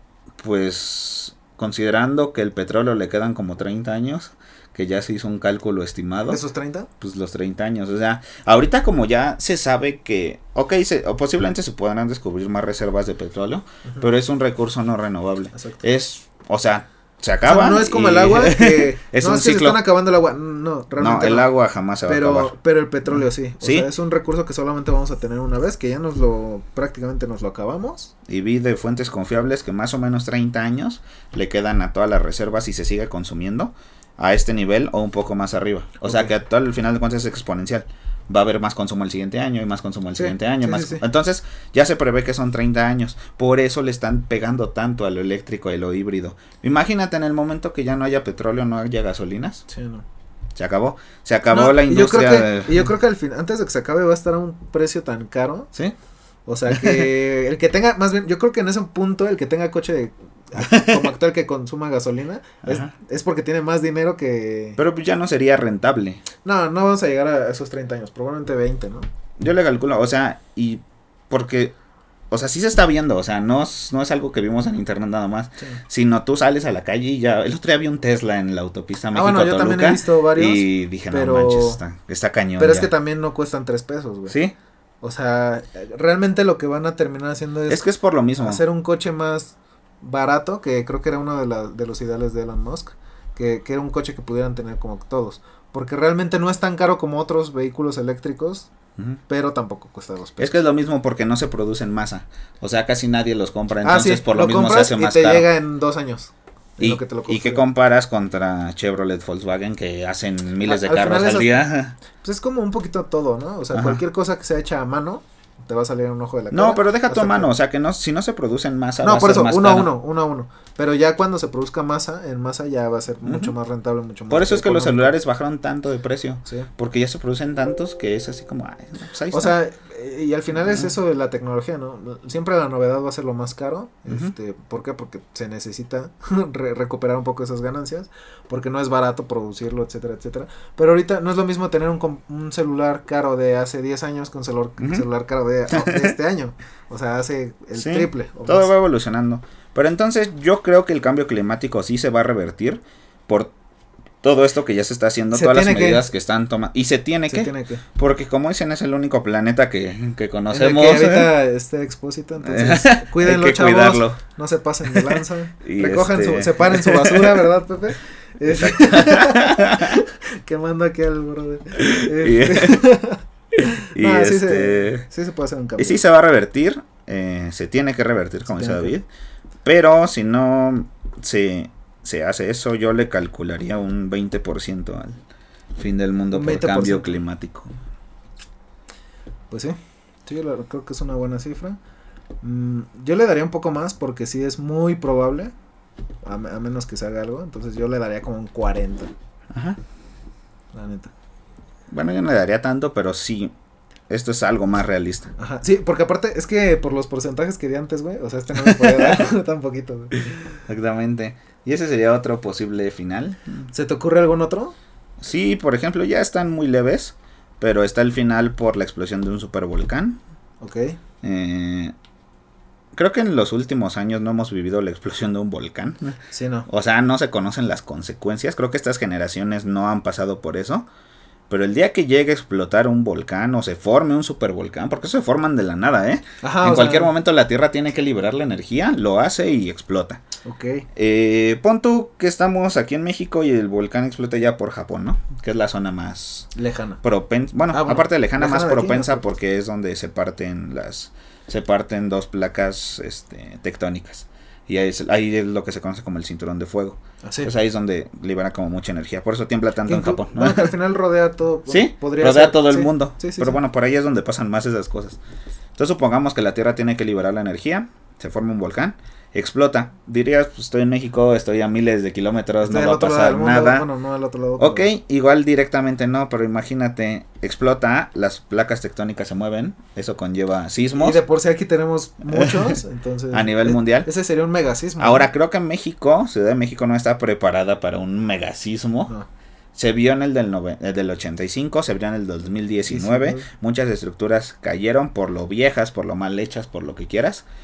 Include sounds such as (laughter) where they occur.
Pues, considerando que el petróleo le quedan como 30 años, que ya se hizo un cálculo estimado. ¿Esos 30? Pues los 30 años. O sea, ahorita como ya se sabe que, ok, se, o posiblemente se podrán descubrir más reservas de petróleo, pero es un recurso no renovable. Exacto. Es, o sea, se acaba. no es como el agua que (laughs) es no, un es que se están acabando el agua. No, realmente. No, el agua jamás se va pero, a acabar. Pero el petróleo sí. O ¿Sí? sea, es un recurso que solamente vamos a tener una vez, que ya nos lo prácticamente nos lo acabamos. Y vi de fuentes confiables que más o menos 30 años le quedan a todas las reservas y se sigue consumiendo a este nivel o un poco más arriba. O sea que al final de cuentas es exponencial. Va a haber más consumo el siguiente año y más consumo el siguiente año. más Entonces ya se prevé que son 30 años. Por eso le están pegando tanto a lo eléctrico y lo híbrido. Imagínate en el momento que ya no haya petróleo, no haya gasolinas. Sí, no. Se acabó. Se acabó la industria. Yo creo, que, yo creo que al fin, antes de que se acabe va a estar a un precio tan caro. Sí. O sea que (laughs) el que tenga, más bien, yo creo que en ese punto el que tenga coche de como actual que consuma gasolina, es, porque tiene más dinero que... Pero pues ya no sería rentable. No, no vamos a llegar a esos 30 años, probablemente 20, ¿no? Yo le calculo, o sea, y porque, o sea, sí se está viendo, o sea, no, no es algo que vimos en internet nada más, sino tú sales a la calle y ya, el otro día vi un Tesla en la autopista México ah, bueno, yo también he visto varios. Y dije, no manches, está, cañón. Pero es que también no cuestan 3 pesos, güey. Sí. O sea, realmente lo que van a terminar haciendo es... Es que es por lo mismo. Hacer un coche más barato, que creo que era uno de, de los ideales de Elon Musk, que, que, era un coche que pudieran tener como todos. Porque realmente no es tan caro como otros vehículos eléctricos, pero tampoco cuesta dos pesos. Es que es lo mismo porque no se produce en masa. O sea, casi nadie los compra, ah, entonces por lo, mismo se hace más y te llega en dos años. Y, que ¿Y qué comparas contra Chevrolet Volkswagen que hacen miles de carros al, día? (laughs) Pues es como un poquito todo, ¿no? O sea, cualquier cosa que sea hecha a mano, te va a salir un ojo de la cara. No, pero deja tu mano, o sea que no, si no se producen masa. No, por eso, uno a uno, uno a uno. Pero ya cuando se produzca masa, en masa ya va a ser mucho más rentable, mucho más. Por eso es que los celulares bajaron tanto de precio. Sí. Porque ya se producen tantos que es así como. Pues o sea, y al final es eso de la tecnología, ¿no? Siempre la novedad va a ser lo más caro. este, ¿Por qué? Porque se necesita (laughs) recuperar un poco esas ganancias. Porque no es barato producirlo, etcétera, etcétera. Pero ahorita no es lo mismo tener un, un celular caro de hace 10 años que un celular, celular caro (laughs) de, este año. O sea, hace el triple. todo va evolucionando. Pero entonces yo creo que el cambio climático sí se va a revertir por todo esto que ya se está haciendo, todas las medidas que, están tomando. Y se tiene, que, Porque como dicen, es el único planeta que, que conocemos. que ahorita ¿eh? este expósito, entonces (laughs) cuídenlo, chavos. Cuidarlo. No se pasen de lanza. (laughs) recogen su, este separen su basura, ¿verdad, Pepe? (laughs) Quemando aquí al brother. y, este... sí, se, puede hacer un cambio. Y sí se va a revertir. Eh, se tiene que revertir, como dice David. Pero si no se se hace eso, yo le calcularía un 20% al fin del mundo por cambio climático. Pues sí, yo creo que es una buena cifra. Mm, yo le daría un poco más porque sí es muy probable, a, menos que se haga algo, entonces yo le daría como un 40. Ajá. La neta. Bueno, yo no le daría tanto, pero sí, esto es algo más realista. Ajá, sí, porque aparte es que por los porcentajes que di antes, güey, o sea, este no me puede dar (laughs) (laughs) tan poquito, güey. Exactamente. ¿Y ese sería otro posible final? ¿Se te ocurre algún otro? Sí, por ejemplo, ya están muy leves, pero está el final por la explosión de un supervolcán. Ok. Eh, creo que en los últimos años no hemos vivido la explosión de un volcán. Sí, no. O sea, no se conocen las consecuencias. Creo que estas generaciones no han pasado por eso. Pero el día que llegue a explotar un volcán o se forme un supervolcán, porque se forman de la nada, ¿eh? en cualquier momento la Tierra tiene que liberar la energía, lo hace y explota. Ok. Eh, pon tú que estamos aquí en México y el volcán explota ya por Japón, ¿no? Que es la zona más... Lejana. Propensa, bueno, ah, aparte de lejana, más propensa porque es donde se parten las... Se parten dos placas este, tectónicas. Y ahí es, ahí es lo que se conoce como el cinturón de fuego. Así. Ah, pues ahí es donde libera como mucha energía. Por eso tiembla tanto en Japón. ¿no? al final rodea todo. (laughs) Sí, rodea todo el mundo. Pero bueno, por ahí es donde pasan más esas cosas. Entonces supongamos que la Tierra tiene que liberar la energía. se forma un volcán explota. Dirías, pues estoy en México, estoy a miles de kilómetros, no va a pasar nada. ok, igual directamente no, pero imagínate, explota, las placas tectónicas se mueven, eso conlleva sismos. Y de por sí aquí tenemos muchos, (laughs) entonces. a nivel mundial. Ese sería un megasismo. Ahora, creo que México, Ciudad de México no está preparada para un megasismo. Se vio en el del, del 85, se vio en el 2019. Muchas estructuras cayeron por lo viejas, por lo mal hechas, por lo que quieras.